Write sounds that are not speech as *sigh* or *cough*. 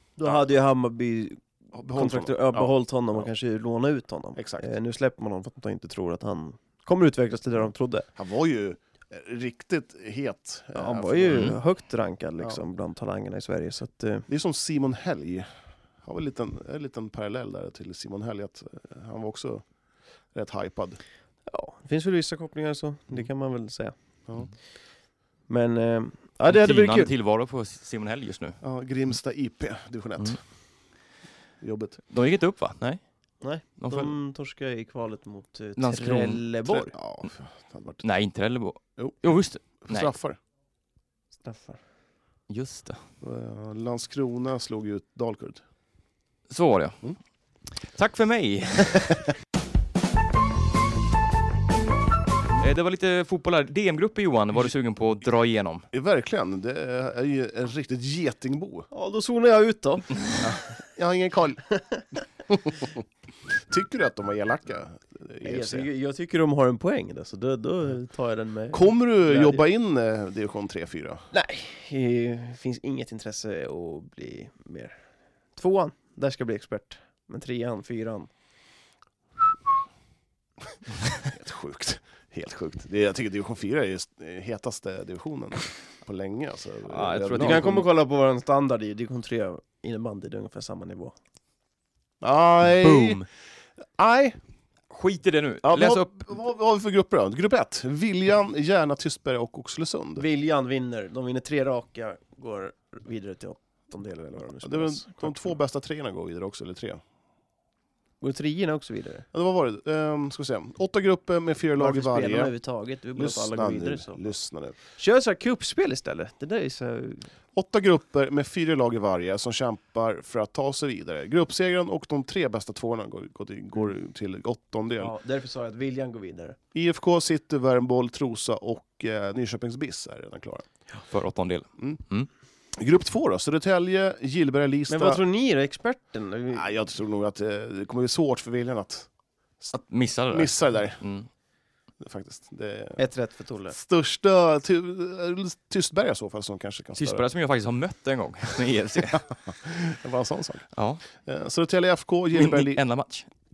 Då hade ju Hammarby behållit kontrakter, honom. ja, behållt honom och Ja. kanske lånat ut honom. Exakt. Eh, nu släpper man honom för att de inte tror att han kommer utvecklas till det de trodde. Han var ju eh, riktigt het. eh, Ja, han var för- ju Mm. högt rankad liksom bland talangerna i Sverige, så att... Eh, Det är som Simon Helg. Har väl en liten, en liten parallell där till Simon Helg, att eh, han var också rätt hypad. ja, det finns väl vissa kopplingar så, det kan man väl säga. Ja. Mm. Men... Eh, ja, det hade varit Tynande kul. tillvaro på Simon Hell just nu. Ja, Grimsta IP, division 1. Mm. Jobbigt. De gick inte upp va? Nej. Nej, De får... De torskar i kvalet mot eh, Landskrona. Trelleborg. Ja, för- det hade varit Nej, inte Trelleborg. Jo. jo, just det. Nej. straffar. Straffar. Just det. Eh, Landskrona slog ut Dalkurd. Så var det ja. Mm. Tack *laughs* för mig! Eh, Det var lite fotboll här. DM-grupper Johan, var du sugen på att dra igenom? Ja, Verkligen, det är ju en riktigt getingbo. Ja, då zonar jag ut *laughs* då. Jag har ingen *laughs* koll. Tycker du att de var elaka? eh, Jag EFC? tycker, jag tycker de har en poäng där, så då, då tar jag den med. Kommer du Glädje. jobba in eh, division 3-4? Nej, eh, finns inget intresse att bli mer. Tvåan, där ska jag bli expert. Men trean, fyran. Helt sjukt. Helt sjukt. Det, jag tycker division 4 är just- eh, hetaste divisionen på länge. Alltså, Ja, jag tror att Du det kan komma och kolla på vår standard i division 3 innebandy, det är ungefär samma nivå. Nej. Boom! Nej. Skit i det nu. Ja, Läs vad, upp. Vad, vad har vi för grupper då? Grupp 1, Viljan, Järna, Tystberg och Oxelösund. Viljan vinner, de vinner tre raka, går vidare till åttondelar eller vad de nu Det var, spelas. de två bästa treorna går vidare också, eller tre. Går treorna också vidare? Ja, det var var det? Ehm, ska vi se. Åtta grupper med fyra lag i Varför spelar man varje. överhuvudtaget? Vi borde låta alla Lyssna gå vidare nu, så. lyssna nu. Kör så här cupspel istället, det där är så här... Åtta grupper med fyra lag i varje som kämpar för att ta sig vidare. Gruppsegern och de tre bästa tvåorna går, går, till, går till åttondel. Ja, därför sa jag att Viljan går vidare. IFK, City, Värmboll, Trosa och eh, Nyköpings BIS är redan klara. För åttondel. Grupp två då, Södertälje, Gillberga, Lista. Men vad tror ni då, experten? Vi- Nej, jag tror nog att eh, det kommer bli svårt för Viljan att Missade det där. missa det där. Mm. Faktiskt. Det är Ett rätt för Tolle. största ty, eh, Tystberga i så fall som kanske kan Tystberga som jag faktiskt har mött *laughs* en gång med EFC. störa. Det var en sån sak. Ja. Eh, Södertälje FK, Gillberga, Min Lista. enda match.